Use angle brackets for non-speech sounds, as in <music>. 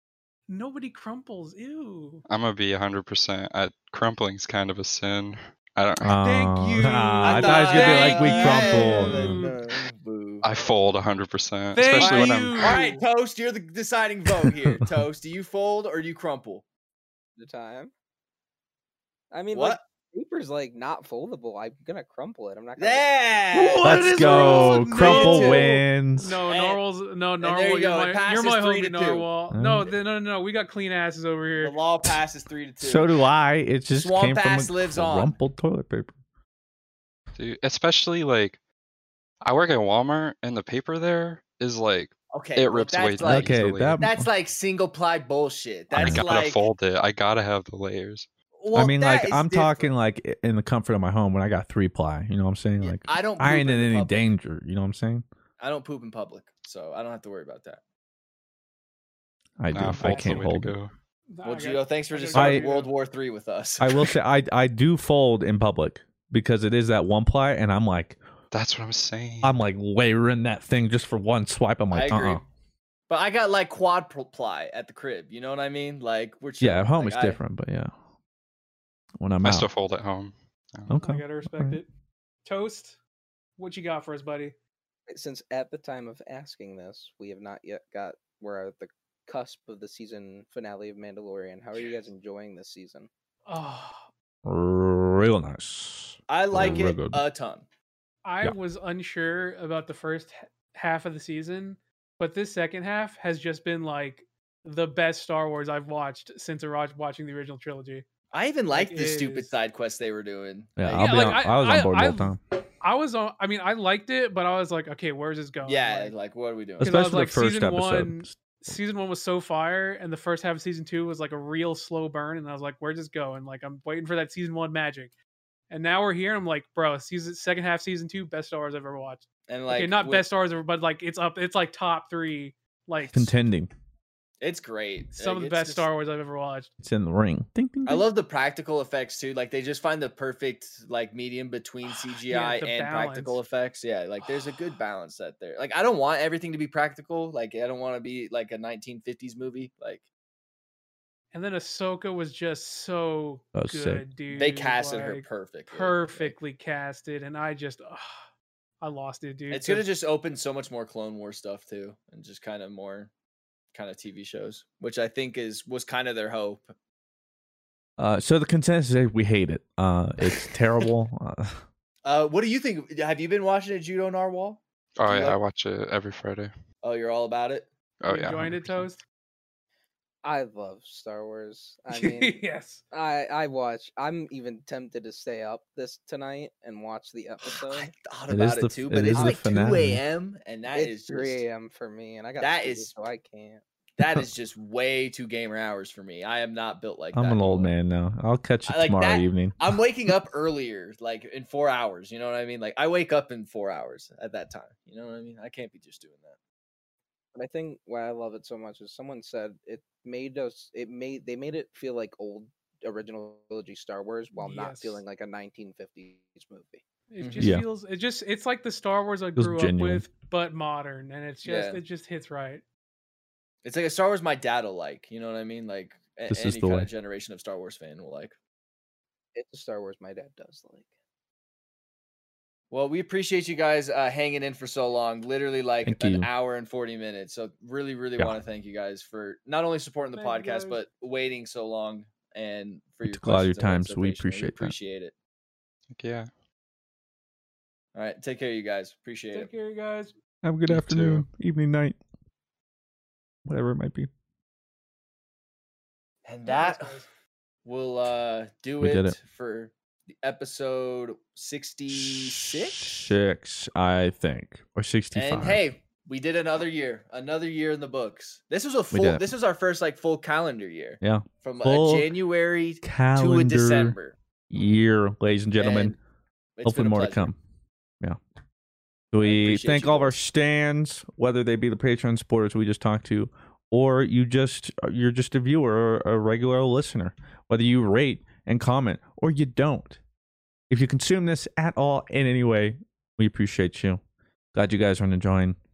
Nobody crumples. Ew. I'm gonna be 100%. I, crumpling's kind of a sin. I don't. Thank you. I, thought it was gonna be like we crumple. I fold 100%, Thank especially when All I'm. right, Toast, you're the deciding vote <laughs> here. Toast, do you fold or do you crumple? the time. I mean, What? like paper's like not foldable. I'm gonna crumple it. I'm not. Gonna <laughs> Yeah. Let's go. Crumple wins. No, Eh. Norwal's no there Norwal. you You're go, it my, you're passes my three to homie two. Norwal. No, th- no, no, no. We got clean asses over here. The law passes three to two. So do I. It just Swamp came ass from a lives on. crumpled toilet paper. Dude, especially like, I work at Walmart, and the paper there is like, Okay, it well, rips way that's too like easily. that's like single ply bullshit. I That's gotta like fold it. I gotta have the layers. Well, I mean, that like is I'm different. talking like i- in the comfort of my home when I got three ply. You know what I'm saying? Like I don't I poop ain't in in the any public. danger. You know what I'm saying? I don't poop in public, so I don't have to worry about that. I do. Nah, I fold's the can't way to hold. go. Well, Gio, thanks for just I- starting World War Three with us. I <laughs> will say I I do fold in public because it is that one ply, and I'm like, that's what I'm saying. I'm like layering that thing just for one swipe. I'm like, I uh, agree. uh But I got like quad pl- ply at the crib. You know what I mean? Like we're yeah, at home Like, it's I- different, but yeah, when I'm I out, still fold at home. okay. I gotta respect it. Toast, what you got for us, buddy? Since at the time of asking this, we have not yet got we're at the cusp of the season finale of Mandalorian. How are you guys enjoying this season? Oh, Real nice. I like Real it uh, good. a ton. I Yeah. was unsure about the first h- half of the season, but this second half has just been like the best Star Wars I've watched since Araj watching the original trilogy. I even liked Like, the it stupid side quest they were doing. Yeah, Like, I'll be on, like, I, was on board the whole I- time, I was on. I mean, I liked it, but I was like, okay, where's this going? Yeah, like, what are we doing? 'Cause I was especially the first season episode. one, season one was so fire, and the first half of season two was like a real slow burn, and I was like, "Where's this going?" Like, I'm waiting for that season one magic, and now we're here. and I'm like, "Bro, season second half season two, best Star Wars I've ever watched." And okay, like, not with- best Star Wars ever, but like it's up, it's like top three, like contending. It's great. some of Like, the it's best just- Star Wars I've ever <laughs> watched. It's in the ring. Ding, ding, I love the practical effects too. Like they just find the perfect like medium between CGI Ah, the and practical effects. Yeah, like there's a <sighs> good balance that there. Like I don't want everything to be practical. Like I don't want to be like a 1950s movie. Like And then Ahsoka was just so That good, was sick. dude. They casted her like, perfectly, like- perfectly casted, and I just, ugh, I lost it, dude. it's 'cause- gonna just open so much more Clone War stuff too, and just kind of more kind of TV shows, which I think is was kind of their hope. Uh, so the consensus is we hate it. Uh, <laughs> it's terrible. Uh, Uh, what do you think? Have you been watching a Judo Narwhal? Oh Do you yeah, I like- watch it every Friday. Oh, you're all about it. Oh yeah. enjoying it, toast. I love Star Wars. I mean, yes, I I watch. I'm even tempted to stay up this tonight and watch the episode. I thought It is about it the f- too, but it it's is the like 2 finale. a.m., and that that is is just- 3 a.m. for me, and I got That that is- is so I can't. That <laughs> is just way too gamer hours for me. I am not built like I'm that. an old man now. I'll catch you I like tomorrow that- evening. <laughs> I'm waking up earlier, like in four hours. You know what I mean? Like I wake up in four hours at that time. You know what I mean? I can't be just doing that. But I think why I love it so much is someone said it made us. It made they made it feel like old original trilogy Star Wars while not Yes. feeling like a 1950s movie. It mm-hmm. Mhm. just Yeah. feels it just it's like the Star Wars I Feels grew genuine. up with, but modern, and it's just Yeah. it just hits right. It's like a Star Wars my dad'll like. You know what I mean? Like a- This any is the kind way. of generation of Star Wars fan will like. It's a Star Wars my dad does like. Well, we appreciate you guys uh, hanging in for so long. Literally like Thank an you. hour and 40 minutes. So really, really Yeah. want to thank you guys for not only supporting the Thank you, podcast, guys. but waiting so long and for your took a lot of your questions and time, so we participation. appreciate appreciate that. it. Yeah. All right. Take care, you guys. Appreciate it. Take care, you guys. Have a good You afternoon, evening, night, whatever it might be. And Thanks, that guys. <sighs> will uh do We it, did it. for the episode 66. Six, I think, or sixty-five. And hey, we did another year. Another year in the books. This was a We full did. this was our first like full calendar year. yeah, From Full a January to calendar a December. year, ladies and gentlemen. And it's Hopefully, been a more to pleasure. come. Yeah. We appreciate thank you all of our stands, whether they be the Patreon supporters we just talked to, or you just uh, you're just a viewer or a regular listener. Whether you rate and comment or you don't, if you consume this at all in any way, we appreciate you. Glad you guys are enjoying.